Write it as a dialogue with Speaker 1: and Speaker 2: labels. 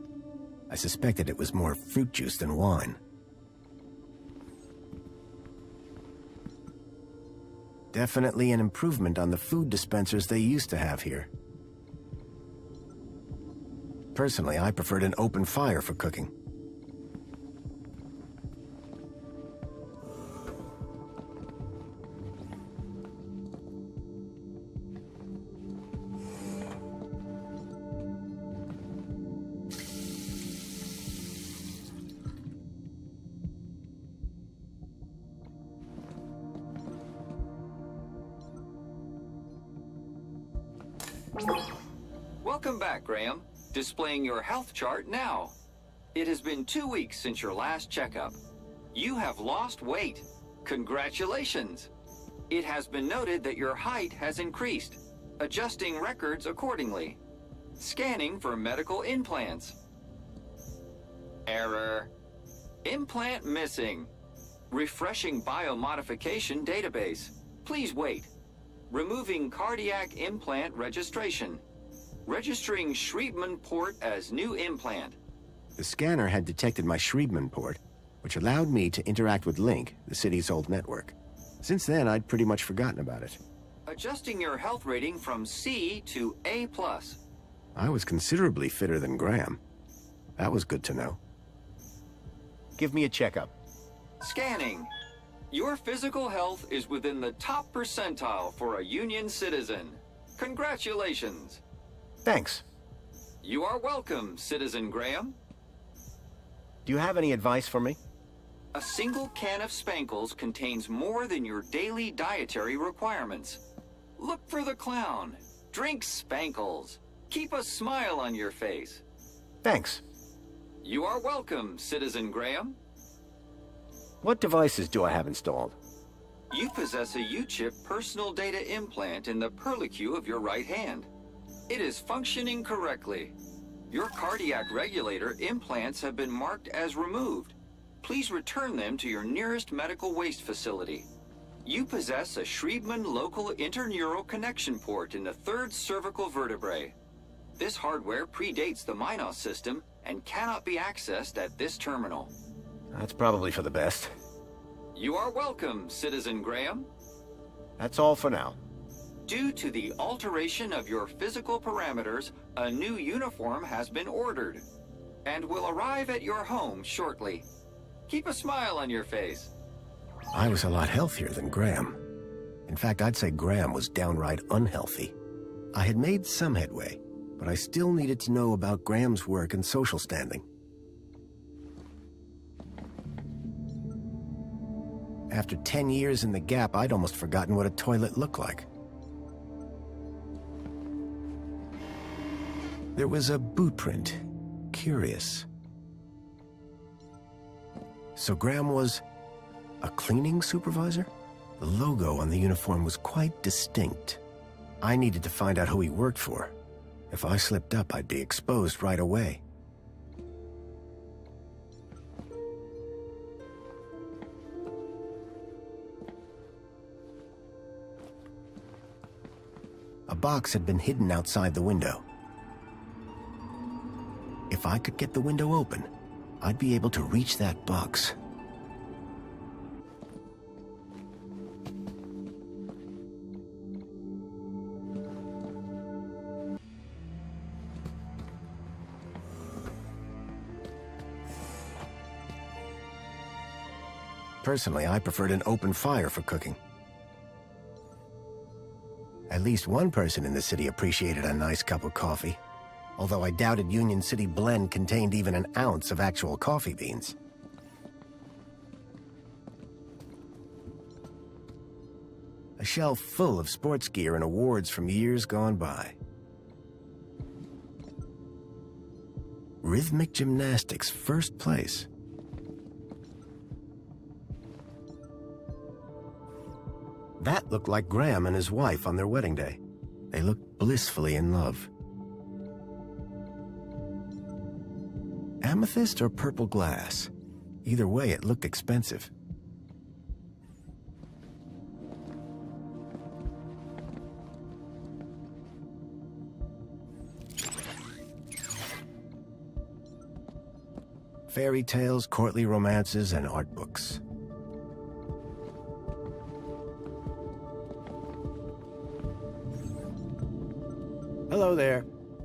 Speaker 1: I suspected it was more fruit juice than wine. Definitely an improvement on the food dispensers they used to have here. Personally, I preferred an open fire for cooking.
Speaker 2: Welcome back, Graham. Displaying your health chart now. It has been two weeks since your last checkup. You have lost weight. Congratulations. It has been noted that your height has increased, adjusting records accordingly. Scanning for medical implants. Error. Implant missing. Refreshing biomodification database. Please wait. Removing cardiac implant registration. Registering Schriebmann port as new implant.
Speaker 1: The scanner had detected my Schriebmann port, which allowed me to interact with Link, the city's old network. Since then, I'd pretty much forgotten about it.
Speaker 2: Adjusting your health rating from C to A+. plus.
Speaker 1: I was considerably fitter than Graham. That was good to know. Give me a checkup.
Speaker 2: Scanning. Your physical health is within the top percentile for a Union citizen. Congratulations.
Speaker 1: Thanks.
Speaker 2: You are welcome, Citizen Graham.
Speaker 1: Do you have any advice for me?
Speaker 2: A single can of Spankles contains more than your daily dietary requirements. Look for the clown. Drink Spankles. Keep a smile on your face.
Speaker 1: Thanks.
Speaker 2: You are welcome, Citizen Graham.
Speaker 1: What devices do I have installed?
Speaker 2: You possess a U-chip personal data implant in the perlicue of your right hand. It is functioning correctly. Your cardiac regulator implants have been marked as removed. Please return them to your nearest medical waste facility. You possess a Schriebmann local interneural connection port in the third cervical vertebrae. This hardware predates the Minos system and cannot be accessed at this terminal.
Speaker 1: That's probably for the best.
Speaker 2: You are welcome, Citizen Graham.
Speaker 1: That's all for now.
Speaker 2: Due to the alteration of your physical parameters, a new uniform has been ordered and will arrive at your home shortly. Keep a smile on your face.
Speaker 1: I was a lot healthier than Graham. In fact, I'd say Graham was downright unhealthy. I had made some headway, but I still needed to know about Graham's work and social standing. After 10 years in the Gap, I'd almost forgotten what a toilet looked like. There was a boot print. Curious. So Graham was a cleaning supervisor? The logo on the uniform was quite distinct. I needed to find out who he worked for. If I slipped up, I'd be exposed right away. A box had been hidden outside the window. If I could get the window open, I'd be able to reach that box. Personally, I preferred an open fire for cooking. At least one person in the city appreciated a nice cup of coffee, although I doubted Union City Blend contained even an ounce of actual coffee beans. A shelf full of sports gear and awards from years gone by. Rhythmic gymnastics, first place. That looked like Graham and his wife on their wedding day. They looked blissfully in love. Amethyst or purple glass? Either way, it looked expensive. Fairy tales, courtly romances, and art books. Hello there.